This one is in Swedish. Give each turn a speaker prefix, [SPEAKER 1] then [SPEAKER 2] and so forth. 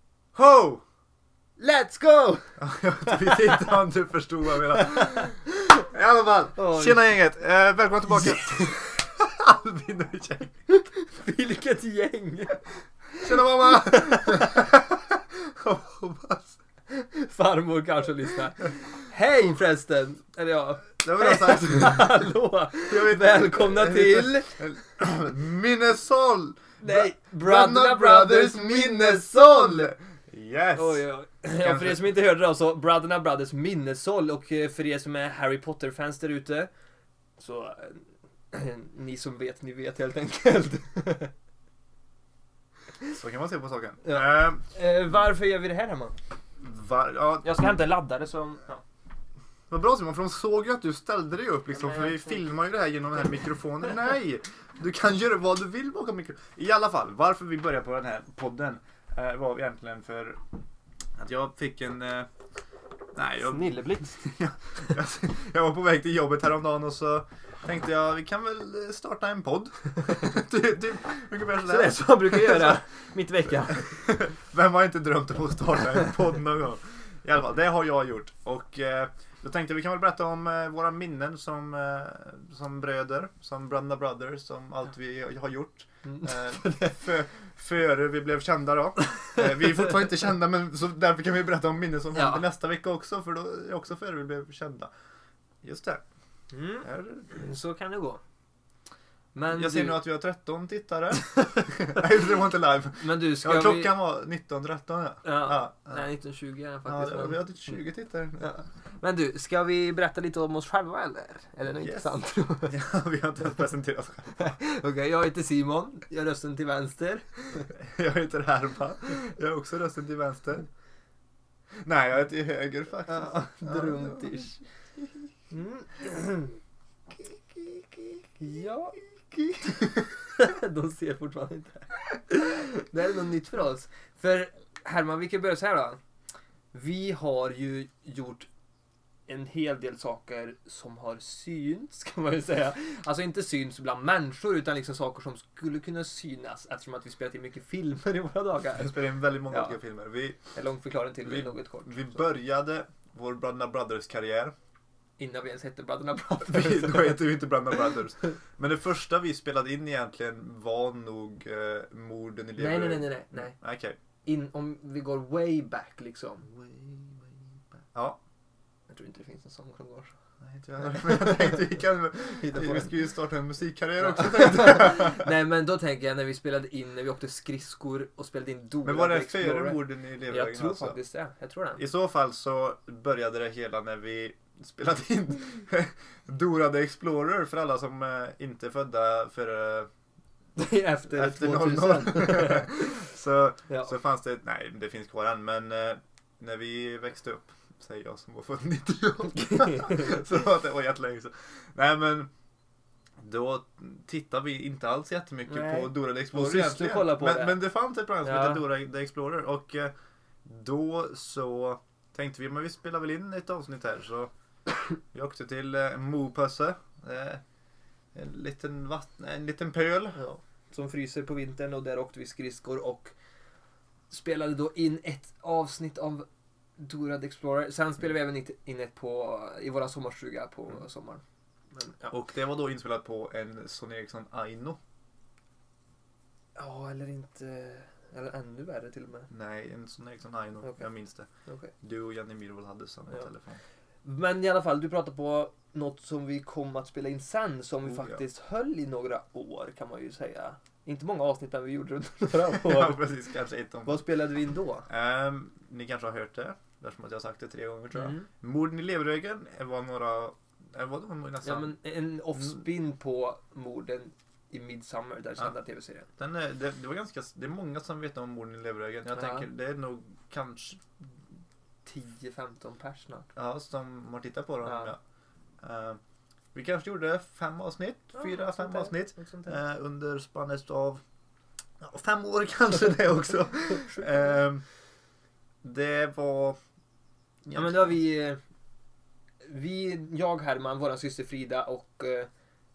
[SPEAKER 1] Ho! Let's go!
[SPEAKER 2] Jag vet inte om du förstod vad jag menade. I alla fall.
[SPEAKER 1] Oj.
[SPEAKER 2] Tjena gänget. Eh, välkomna tillbaka. Albin och Jack.
[SPEAKER 1] Vilket gäng!
[SPEAKER 2] Tjena mamma. Jag hoppas.
[SPEAKER 1] Farmor kanske lyssnar. Hej förresten! Eller ja,
[SPEAKER 2] Det var bra sagt.
[SPEAKER 1] hallå!
[SPEAKER 2] Jag vet-
[SPEAKER 1] Välkomna till...
[SPEAKER 2] Minnesol.
[SPEAKER 1] Nej, Bröderna
[SPEAKER 2] Bröderna
[SPEAKER 1] Brothers Minnesol!
[SPEAKER 2] Yes.
[SPEAKER 1] Oj, oj, oj. Ja, för
[SPEAKER 2] Kanske.
[SPEAKER 1] er som inte hörde det då, så Bröderna Brothers Minnesol och eh, för er som är Harry Potter-fans där ute så eh, ni som vet, ni vet helt enkelt.
[SPEAKER 2] Så kan man se på saken.
[SPEAKER 1] Ja.
[SPEAKER 2] Eh,
[SPEAKER 1] Eh, varför gör vi det här hemma?
[SPEAKER 2] var, ja,
[SPEAKER 1] Jag ska hämta en laddare som... Ja.
[SPEAKER 2] Vad bra Simon, för de såg ju att du ställde dig upp liksom,
[SPEAKER 1] Ja, men
[SPEAKER 2] för
[SPEAKER 1] jag
[SPEAKER 2] vi
[SPEAKER 1] tror-
[SPEAKER 2] filmar ju det här genom den här mikrofonen. Nej! Du kan göra vad du vill bakom mikrofonen. I alla fall, varför vi började på den här podden eh, var egentligen för att jag fick en... eh, Nej, jag,
[SPEAKER 1] Snilleblixt.
[SPEAKER 2] jag, jag var på väg till jobbet häromdagen och så tänkte jag, vi kan väl eh, starta en podd. typ, typ ungefär
[SPEAKER 1] Så det är
[SPEAKER 2] sådär.
[SPEAKER 1] så jag brukar göra mitt vecka.
[SPEAKER 2] Vem har inte drömt om att starta en podd någon gång? I alla fall, det har jag gjort. Och eh, då tänkte jag vi kan väl berätta om eh, våra minnen som, eh, som bröder, som Bröderna Brothers, som allt vi har gjort.
[SPEAKER 1] Mm.
[SPEAKER 2] Eh, för, före vi blev kända då. Eh, vi är fortfarande inte kända men så därför kan vi berätta om minnen som
[SPEAKER 1] Ja.
[SPEAKER 2] händer nästa vecka också för då är också före vi blev kända. Just det.
[SPEAKER 1] Mm.
[SPEAKER 2] Här-
[SPEAKER 1] Så kan det gå. Men
[SPEAKER 2] Jag ser
[SPEAKER 1] du,
[SPEAKER 2] nu att vi har 13 tittare. Nej, det var inte live.
[SPEAKER 1] men du ska
[SPEAKER 2] Ja,
[SPEAKER 1] vi...
[SPEAKER 2] klockan var 19.13 ja.
[SPEAKER 1] Ja.
[SPEAKER 2] ja. ja.
[SPEAKER 1] Nej, 1920 är
[SPEAKER 2] Ja,
[SPEAKER 1] faktiskt.
[SPEAKER 2] det- vi
[SPEAKER 1] men...
[SPEAKER 2] har typ 20 tittare.
[SPEAKER 1] Ja. men du, ska vi berätta lite om oss själva eller? Är det något
[SPEAKER 2] Yes.
[SPEAKER 1] intressant?
[SPEAKER 2] Ja, vi har inte ens presenterat oss själva.
[SPEAKER 1] Okej, jag heter Simon. Jag är rösten till vänster.
[SPEAKER 2] Jag heter Herman. Jag är också rösten till vänster. Nej, jag är till höger faktiskt.
[SPEAKER 1] Druntish. Mm. Ja. De ser fortfarande inte. Det här är något nytt för oss. För Herman, vi kan börja så här då. Vi har ju gjort en hel del saker som har synts kan man ju säga. Alltså inte syns bland människor utan liksom saker som skulle kunna synas eftersom att vi spelat in mycket filmer i våra dagar.
[SPEAKER 2] Vi spelar in väldigt många
[SPEAKER 1] Ja.
[SPEAKER 2] olika filmer. Vi,
[SPEAKER 1] En lång förklaring till
[SPEAKER 2] Vi-
[SPEAKER 1] vi, något kort.
[SPEAKER 2] vi började vår Bröderna Brothers-karriär.
[SPEAKER 1] Innan vi ens hette Bröderna
[SPEAKER 2] Vi-
[SPEAKER 1] Brothers.
[SPEAKER 2] Då heter vi inte Bröderna Brothers. Men det första vi spelade in egentligen var nog eh, Morden i
[SPEAKER 1] Nej,
[SPEAKER 2] Leveröd.
[SPEAKER 1] nej, nej, nej, nej, nej.
[SPEAKER 2] Okej.
[SPEAKER 1] In, om vi går way back liksom.
[SPEAKER 2] Ja.
[SPEAKER 1] Jag tror inte det finns en sång som går så.
[SPEAKER 2] Nej, inte jag. Men jag tänkte vi kan...
[SPEAKER 1] Hitta på
[SPEAKER 2] Vi
[SPEAKER 1] den.
[SPEAKER 2] ska ju starta en musikkarriär också.
[SPEAKER 1] Nej men då tänker jag när vi spelade in, när vi åkte skridskor och spelade in Dora
[SPEAKER 2] Men var det
[SPEAKER 1] the Explorer.
[SPEAKER 2] före Morden i Leveröd?
[SPEAKER 1] Jag tror
[SPEAKER 2] alltså?
[SPEAKER 1] faktiskt det. Jag tror det.
[SPEAKER 2] I så fall så började det hela när vi spelade in Dora the Explorer för alla som eh, inte är födda före
[SPEAKER 1] Det är efter,
[SPEAKER 2] efter
[SPEAKER 1] 2000.
[SPEAKER 2] 00. så,
[SPEAKER 1] ja.
[SPEAKER 2] så fanns det, nej det finns kvar än, men eh, när vi växte upp, säger jag som var född 98, så var det var jättelänge sedan. Nej men, då tittade vi inte alls jättemycket
[SPEAKER 1] Nej.
[SPEAKER 2] på Dora the Explorer
[SPEAKER 1] syster kollade på
[SPEAKER 2] men,
[SPEAKER 1] det.
[SPEAKER 2] men det fanns ett program som
[SPEAKER 1] Ja.
[SPEAKER 2] hette Dora the Explorer och eh, då så tänkte vi, men vi spelar väl in ett avsnitt här så vi åkte till eh, Mopösse. Eh, en liten, vatten, en liten pöl.
[SPEAKER 1] Ja. Som fryser på vintern och där åkte vi skridskor och spelade då in ett avsnitt av Dora the Explorer. Sen spelade vi även in- in ett på, i våra sommarstuga på
[SPEAKER 2] Mm.
[SPEAKER 1] sommaren. Men, ja.
[SPEAKER 2] Och det var då inspelat på en Sony Ericsson Aino.
[SPEAKER 1] Ja, eller inte... Eller ännu värre till och med.
[SPEAKER 2] Nej, en Sony Ericsson Aino.
[SPEAKER 1] Okej.
[SPEAKER 2] Jag minns det.
[SPEAKER 1] Okej.
[SPEAKER 2] Du och Janne Myhrvold hade samma
[SPEAKER 1] Ja.
[SPEAKER 2] telefon.
[SPEAKER 1] Men i alla fall, du pratade på något som vi kom att spela in sen som vi
[SPEAKER 2] Oh, ja.
[SPEAKER 1] faktiskt höll i några år kan man ju säga. Inte många avsnitt men vi gjorde det några
[SPEAKER 2] ja,
[SPEAKER 1] år.
[SPEAKER 2] precis. Kanske ett om.
[SPEAKER 1] Vad spelade vi in då?
[SPEAKER 2] Ehm, ni kanske har hört det. Eftersom att jag har sagt det tre gånger tror jag.
[SPEAKER 1] Mm.
[SPEAKER 2] Morden i Leverögen var några... eh, Var det nästan?
[SPEAKER 1] Ja, men en offspin på morden i Midsummer, där kända tv-serien.
[SPEAKER 2] Den är, det, det var ganska... Det är många som vet om Morden i Leverögen. Jag
[SPEAKER 1] Ja.
[SPEAKER 2] tänker det är nog kanske...
[SPEAKER 1] 10-15 pers snart.
[SPEAKER 2] Ja, som har tittat på dem.
[SPEAKER 1] Ja.
[SPEAKER 2] Ja. Ehm, vi kanske gjorde fem avsnitt. fyra,
[SPEAKER 1] något sånt
[SPEAKER 2] fem
[SPEAKER 1] där.
[SPEAKER 2] avsnitt.
[SPEAKER 1] Något sånt där.
[SPEAKER 2] Eh, under spannet av ja, fem år kanske det också. Ehm, det var...
[SPEAKER 1] Ja men då har vi, eh, vi, jag, Herman, våran syster Frida och eh,